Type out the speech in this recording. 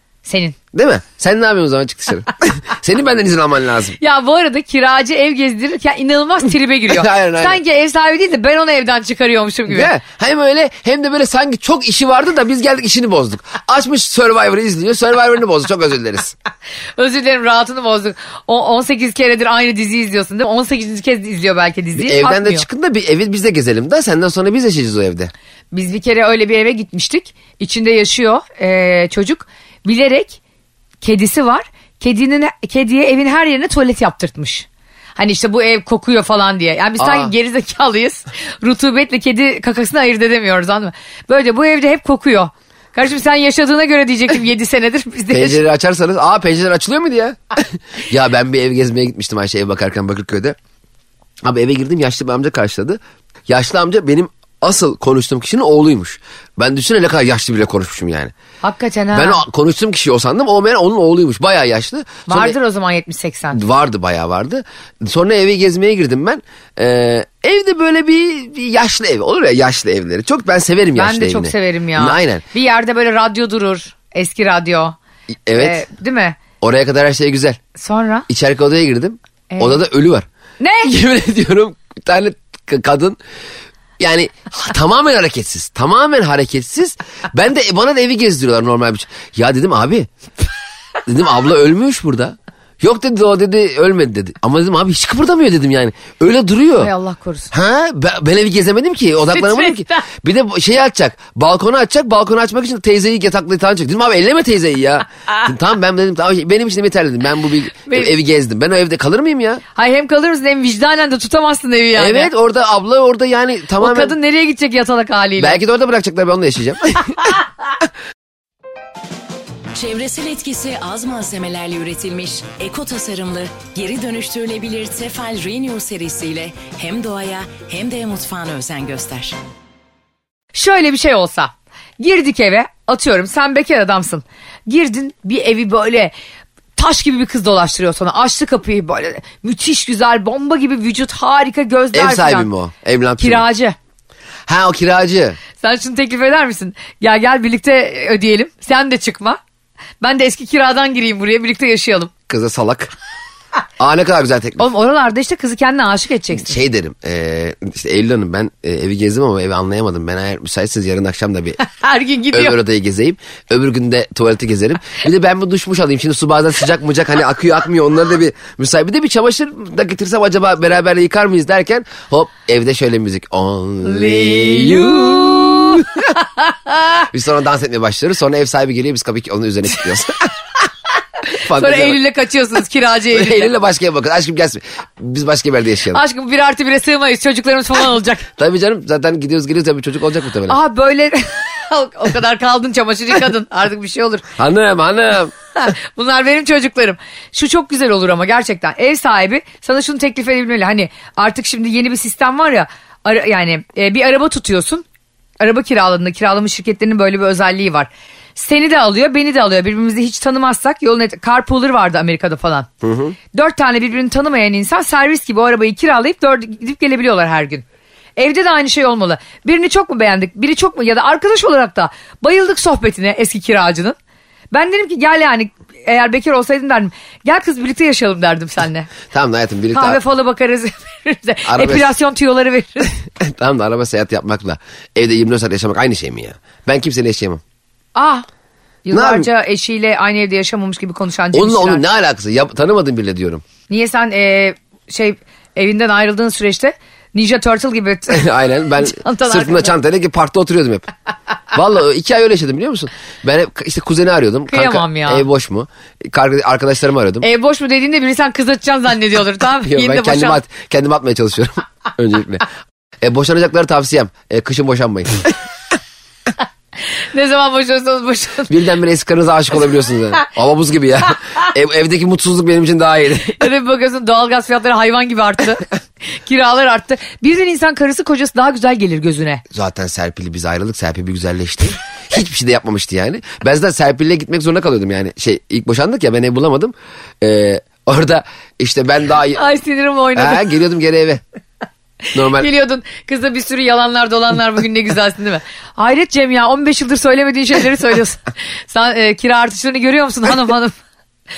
Senin. Değil mi? Sen ne yapıyorsun o zaman çık dışarı. Senin benden izin alman lazım. Ya bu arada kiracı ev gezdirirken inanılmaz tribe giriyor. Aynen, aynen. Sanki ev sahibi değil de ben onu evden çıkarıyormuşum gibi. Değil mi? Hem öyle hem de böyle sanki çok işi vardı da biz geldik işini bozduk. Açmış Survivor'ı izliyor. Survivor'ını bozdu. Çok özür dileriz. Özür dilerim rahatını bozduk. O 18 keredir aynı diziyi izliyorsun değil mi? 18. kez izliyor belki diziyi. Evden de Atmıyor. çıkın da bir evi biz de gezelim de senden sonra biz yaşayacağız o evde. Biz bir kere öyle bir eve gitmiştik. İçinde yaşıyor eee, çocuk. Bilerek kedisi var. Kedinin kediye evin her yerine tuvalet yaptırtmış. Hani işte bu ev kokuyor falan diye. Yani biz Aa. sanki gerizekalıyız. Rutubetle kedi kakasını ayırt edemiyoruz anladın mı? Böyle bu evde hep kokuyor. Kardeşim sen yaşadığına göre diyecektim 7 senedir biz de yaşadık. Pencereyi açarsanız aa pencere açılıyor muydu ya? ya ben bir ev gezmeye gitmiştim Ayşe ev bakarken Bakırköy'de. Abi eve girdim yaşlı bir amca karşıladı. Yaşlı amca benim asıl konuştuğum kişinin oğluymuş. Ben düşünsene ne kadar yaşlı bile konuşmuşum yani. Hakikaten ha. Ben o- konuştuğum kişiyi o sandım o meğer onun oğluymuş bayağı yaşlı. Sonra- Vardır o zaman 70-80. Vardı bayağı vardı. Sonra eve gezmeye girdim ben. Ee, evde böyle bir, bir yaşlı ev olur ya yaşlı evleri. Çok ben severim yaşlı Ben evini. de çok severim ya. Aynen. Bir yerde böyle radyo durur. Eski radyo. Evet. Ee, değil mi? Oraya kadar her şey güzel. Sonra? İçerideki odaya girdim. Evet. Odada ölü var. Ne? Yemin ediyorum bir tane k- kadın yani ha- tamamen hareketsiz. Tamamen hareketsiz. Ben de e, bana da evi gezdiriyorlar normal bir Ya dedim abi. Dedim abla ölmüş burada. Yok dedi o dedi ölmedi dedi. Ama dedim abi hiç kıpırdamıyor dedim yani. Öyle duruyor. Hay Allah korusun. Ha ben, ben evi gezemedim ki odaklanamadım ki. Stresten. Bir de bu- şeyi açacak balkonu açacak balkonu açmak için teyzeyi yataklı yatağa açacak. Dedim abi elleme teyzeyi ya. Dedim, tamam ben dedim tamam şey, benim için yeterli dedim. Ben bu bir Ah. Benim- evi gezdim. Ben o evde kalır mıyım ya? Hay hem kalır mısın hem vicdanen de tutamazsın evi yani. Evet orada abla orada yani O tamamen. kadın nereye gidecek yatalak haliyle? Belki de orada bırakacaklar ben onunla yaşayacağım. Çevresel etkisi az malzemelerle üretilmiş, eko tasarımlı, geri dönüştürülebilir Tefal Renew serisiyle hem doğaya hem de mutfağına özen göster. Şöyle bir şey olsa. Girdik eve atıyorum sen bekar adamsın. Girdin bir evi böyle taş gibi bir kız dolaştırıyor sana. Açtı kapıyı böyle müthiş güzel bomba gibi vücut harika gözler Ev sahibi falan. mi o? Evlampçı mı? Kiracı. Ha o kiracı. Sen şunu teklif eder misin? Gel gel birlikte ödeyelim. Sen de çıkma. Ben de eski kiradan gireyim buraya birlikte yaşayalım. Kıza salak. Aa ne kadar güzel teklif. Oğlum oralarda işte kızı kendine aşık edeceksin. Şey derim e, işte Eylül Hanım ben e, evi gezdim ama evi anlayamadım. Ben eğer müsaitseniz yarın akşam da bir Her gün gidiyor. Öbür odayı gezeyim. Öbür günde tuvaleti gezerim. Bir de ben bu duşmuş alayım. Şimdi su bazen sıcak mıcak hani akıyor akmıyor. Onları da bir müsait. Bir de bir çamaşır da getirsem acaba beraber yıkar mıyız derken hop evde şöyle müzik. Only you. Biz sonra dans etmeye başlıyoruz. Sonra ev sahibi geliyor biz kapıyı onun üzerine kilitliyoruz. Sonra Fantezi var. Eylül'le kaçıyorsunuz kiracı Eylül'le. Eylül'le başka bir bakın. Aşkım gelsin. Biz başka bir yerde yaşayalım. Aşkım bir artı bire sığmayız çocuklarımız falan olacak. Tabii canım zaten gidiyoruz geliyoruz. Tabii çocuk olacak muhtemelen. Aha böyle o- o kadar kaldın çamaşır yıkadın artık bir şey olur. Hanım hanım. Bunlar benim çocuklarım. Şu çok güzel olur ama gerçekten ev sahibi sana şunu teklif edebilmeli. Hani artık şimdi yeni bir sistem var ya ara- yani e, bir araba tutuyorsun. Araba kiraladığında kiralama şirketlerinin böyle bir özelliği var. Seni de alıyor beni de alıyor birbirimizi hiç tanımazsak yolun et carpooler vardı Amerika'da falan. Dört tane birbirini tanımayan insan servis gibi o arabayı kiralayıp dört, gidip gelebiliyorlar her gün. Evde de aynı şey olmalı. Birini çok mu beğendik biri çok mu ya da arkadaş olarak da bayıldık sohbetine eski kiracının. Ben dedim ki gel yani eğer bekar olsaydım derdim. Gel kız birlikte yaşayalım derdim seninle. Tamam da hayatım birlikte Kahve falı bakarız. birbirimize. Arabesk. Epilasyon tüyoları veririz. tamam da araba seyahat yapmakla evde 24 saat yaşamak aynı şey mi ya? Ben kimseyle yaşayamam. Ah. Ne Yıllarca eşiyle aynı evde yaşamamış gibi konuşan Cem Onunla İşçiler. onun ne alakası? Ya, tanımadım bile diyorum. Niye sen e, şey evinden ayrıldığın süreçte Ninja Turtle gibi Aynen ben Çantan sırtımda arkada. çantayla ki parkta oturuyordum hep. Vallahi iki ay öyle yaşadım biliyor musun? Ben hep işte kuzeni arıyordum. Kıyamam ya. Ev boş mu? Kar- Arkadaşlarımı arıyordum. ev boş mu dediğinde biri sen kız açacaksın zannediyordur tamam Yok, Yeni ben de kendimi, boşan. at, kendimi atmaya çalışıyorum öncelikle. E, boşanacakları tavsiyem. E, kışın boşanmayın. Ne zaman boşanırsanız boşanın. Birdenbire eski karınıza aşık olabiliyorsunuz. Yani. Hava buz gibi ya. Ev- evdeki mutsuzluk benim için daha iyiydi. Öyle bir bakıyorsun doğalgaz fiyatları hayvan gibi arttı. Kiralar arttı. Birden insan karısı kocası daha güzel gelir gözüne. zaten Serpil'i biz ayrıldık. Serpil bir güzelleşti. Hiçbir şey de yapmamıştı yani. Ben zaten Serpil'le gitmek zorunda kalıyordum yani. Şey ilk boşandık ya ben ev bulamadım. Ee, orada işte ben daha... Ay sinirim oynadı. Ha, geliyordum geri eve. Normal. Biliyordun kızda bir sürü yalanlar dolanlar bugün ne güzelsin değil mi? Hayret Cem ya 15 yıldır söylemediğin şeyleri söylüyorsun. Sen e, kira artışlarını görüyor musun hanım hanım?